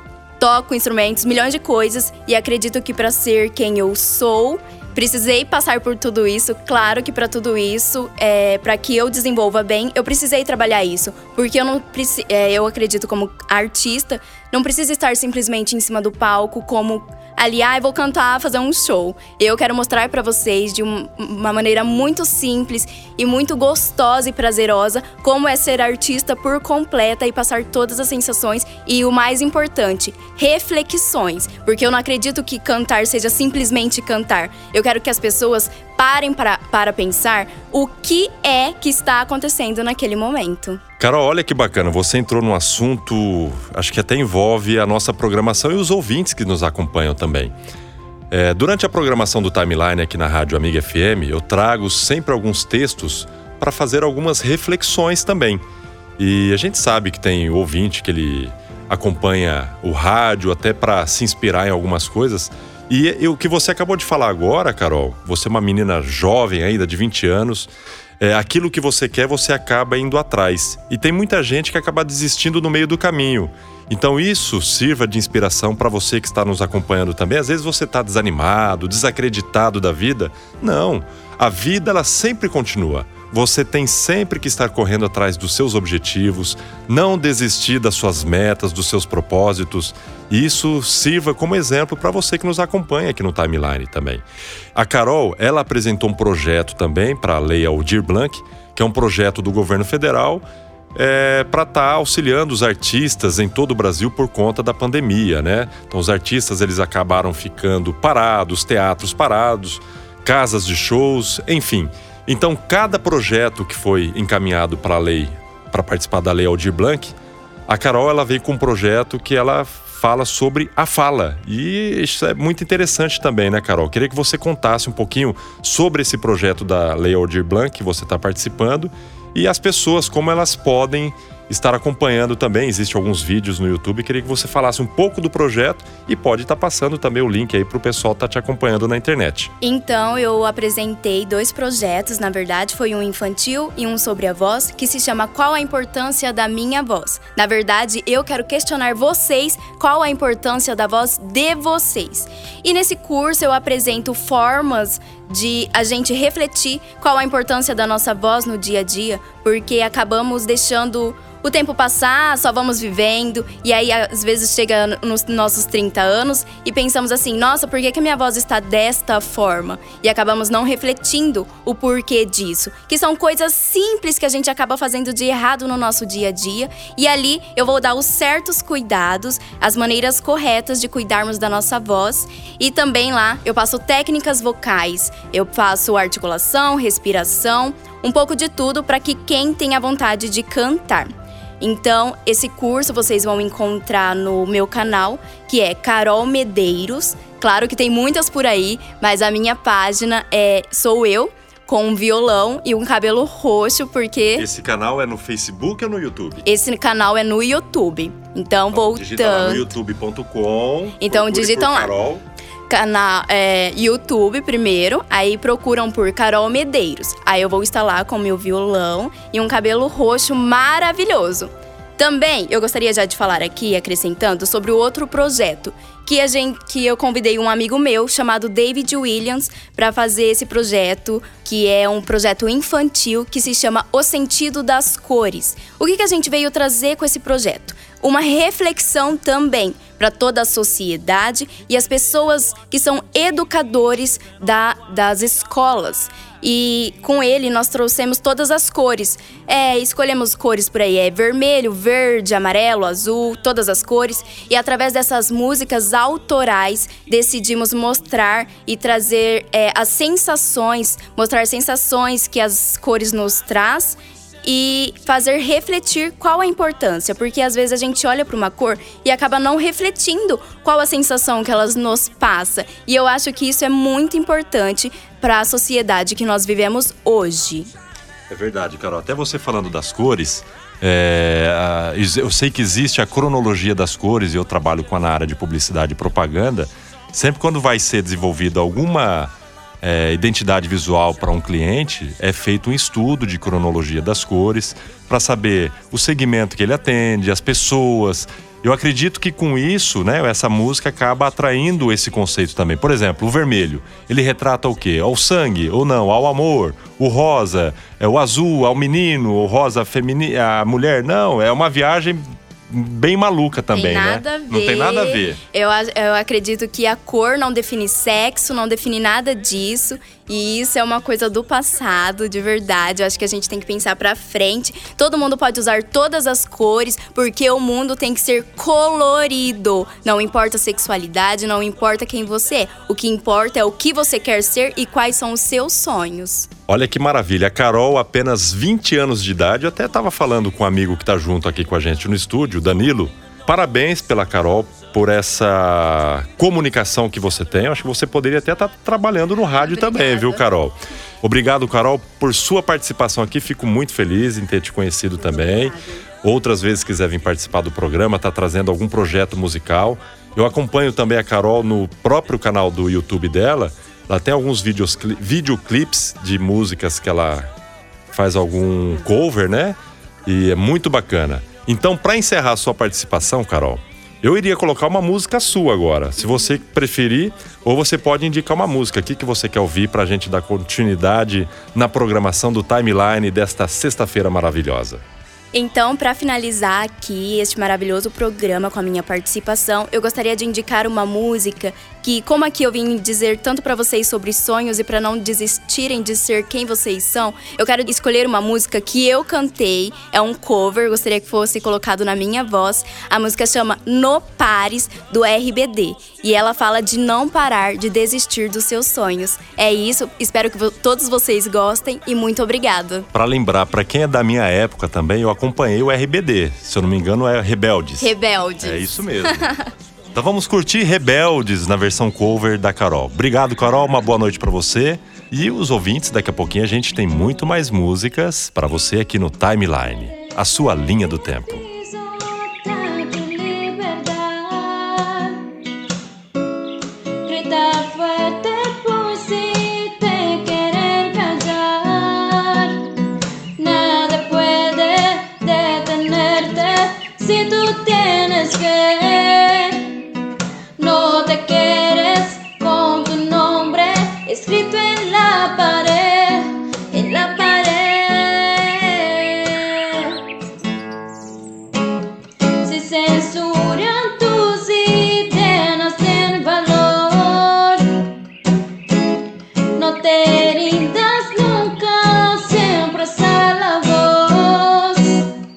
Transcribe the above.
toco instrumentos, milhões de coisas e acredito que para ser quem eu sou Precisei passar por tudo isso. Claro que para tudo isso, é, para que eu desenvolva bem, eu precisei trabalhar isso, porque eu não é, eu acredito como artista não precisa estar simplesmente em cima do palco como ali, ah, vou cantar, fazer um show. Eu quero mostrar para vocês de um, uma maneira muito simples e muito gostosa e prazerosa como é ser artista por completa e passar todas as sensações e o mais importante, reflexões, porque eu não acredito que cantar seja simplesmente cantar. Eu quero que as pessoas parem para, para pensar o que é que está acontecendo naquele momento. Carol, olha que bacana, você entrou num assunto, acho que até envolve a nossa programação e os ouvintes que nos acompanham também. É, durante a programação do Timeline aqui na Rádio Amiga FM, eu trago sempre alguns textos para fazer algumas reflexões também. E a gente sabe que tem ouvinte que ele acompanha o rádio até para se inspirar em algumas coisas. E, e o que você acabou de falar agora, Carol, você é uma menina jovem ainda, de 20 anos, é, aquilo que você quer, você acaba indo atrás. E tem muita gente que acaba desistindo no meio do caminho. Então isso sirva de inspiração para você que está nos acompanhando também. Às vezes você está desanimado, desacreditado da vida. Não, a vida ela sempre continua. Você tem sempre que estar correndo atrás dos seus objetivos, não desistir das suas metas, dos seus propósitos. E isso sirva como exemplo para você que nos acompanha aqui no Timeline também. A Carol, ela apresentou um projeto também para a Lei Aldir Blanc, que é um projeto do governo federal é, para estar tá auxiliando os artistas em todo o Brasil por conta da pandemia, né? Então os artistas eles acabaram ficando parados, teatros parados, casas de shows, enfim. Então, cada projeto que foi encaminhado para a lei, para participar da lei Aldir Blanc, a Carol ela veio com um projeto que ela fala sobre a fala. E isso é muito interessante também, né, Carol? Queria que você contasse um pouquinho sobre esse projeto da Lei Aldir Blanc que você está participando e as pessoas, como elas podem estar acompanhando também. Existem alguns vídeos no YouTube. Queria que você falasse um pouco do projeto e pode estar passando também o link aí para o pessoal estar tá te acompanhando na internet. Então, eu apresentei dois projetos, na verdade, foi um infantil e um sobre a voz, que se chama Qual a importância da minha voz? Na verdade, eu quero questionar vocês qual a importância da voz de vocês. E nesse curso eu apresento formas de a gente refletir qual a importância da nossa voz no dia a dia, porque acabamos deixando o tempo passar, só vamos vivendo, e aí às vezes chega nos nossos 30 anos e pensamos assim: nossa, por que, que a minha voz está desta forma? E acabamos não refletindo o porquê disso. Que são coisas simples que a gente acaba fazendo de errado no nosso dia a dia, e ali eu vou dar os certos cuidados, as maneiras corretas de cuidarmos da nossa voz, e também lá eu passo técnicas vocais, eu faço articulação, respiração, um pouco de tudo para que quem tenha vontade de cantar. Então, esse curso vocês vão encontrar no meu canal, que é Carol Medeiros. Claro que tem muitas por aí, mas a minha página é sou eu com um violão e um cabelo roxo, porque Esse canal é no Facebook ou no YouTube? Esse canal é no YouTube. Então, então voltando. no youtube.com. Então digitam lá. Carol. Canal é, YouTube primeiro, aí procuram por Carol Medeiros. Aí eu vou lá com meu violão e um cabelo roxo maravilhoso. Também eu gostaria já de falar aqui, acrescentando, sobre o outro projeto, que a gente, que eu convidei um amigo meu chamado David Williams para fazer esse projeto, que é um projeto infantil que se chama O Sentido das Cores. O que, que a gente veio trazer com esse projeto? Uma reflexão também para toda a sociedade e as pessoas que são educadores da, das escolas. E com ele nós trouxemos todas as cores. É, escolhemos cores por aí, é vermelho, verde, amarelo, azul, todas as cores. E através dessas músicas autorais decidimos mostrar e trazer é, as sensações, mostrar sensações que as cores nos traz e fazer refletir qual a importância, porque às vezes a gente olha para uma cor e acaba não refletindo qual a sensação que elas nos passa. E eu acho que isso é muito importante para a sociedade que nós vivemos hoje. É verdade, Carol. Até você falando das cores, é, eu sei que existe a cronologia das cores e eu trabalho com a na área de publicidade e propaganda. Sempre quando vai ser desenvolvida alguma é, identidade visual para um cliente, é feito um estudo de cronologia das cores para saber o segmento que ele atende, as pessoas. Eu acredito que com isso, né, essa música acaba atraindo esse conceito também. Por exemplo, o vermelho, ele retrata o quê? Ao sangue ou não? Ao amor. O rosa, é o azul, ao menino, o rosa feminino, a mulher. Não, é uma viagem bem maluca também, tem né? Não tem nada a ver. Eu, eu acredito que a cor não define sexo, não define nada disso. E isso é uma coisa do passado, de verdade. Eu acho que a gente tem que pensar pra frente. Todo mundo pode usar todas as cores, porque o mundo tem que ser colorido. Não importa a sexualidade, não importa quem você é. O que importa é o que você quer ser e quais são os seus sonhos. Olha que maravilha. A Carol, apenas 20 anos de idade, eu até estava falando com um amigo que está junto aqui com a gente no estúdio, Danilo. Parabéns pela Carol, por essa comunicação que você tem. Eu acho que você poderia até estar tá trabalhando no rádio Obrigada. também, viu, Carol? Obrigado, Carol, por sua participação aqui. Fico muito feliz em ter te conhecido também. Outras vezes quiser vir participar do programa, está trazendo algum projeto musical. Eu acompanho também a Carol no próprio canal do YouTube dela ela tem alguns vídeos, videoclips de músicas que ela faz algum cover, né? E é muito bacana. Então, para encerrar a sua participação, Carol, eu iria colocar uma música sua agora. Se você preferir, ou você pode indicar uma música aqui que você quer ouvir para a gente dar continuidade na programação do timeline desta sexta-feira maravilhosa. Então, para finalizar aqui este maravilhoso programa com a minha participação, eu gostaria de indicar uma música que, como aqui eu vim dizer tanto para vocês sobre sonhos e para não desistirem de ser quem vocês são, eu quero escolher uma música que eu cantei, é um cover, gostaria que fosse colocado na minha voz. A música chama No Pares do RBD e ela fala de não parar de desistir dos seus sonhos. É isso, espero que todos vocês gostem e muito obrigada. Para lembrar, para quem é da minha época também, eu acompanhei o RBD. Se eu não me engano, é Rebeldes. Rebeldes. É isso mesmo. então vamos curtir Rebeldes na versão cover da Carol. Obrigado, Carol. Uma boa noite para você. E os ouvintes, daqui a pouquinho a gente tem muito mais músicas para você aqui no Timeline a sua linha do tempo. No ter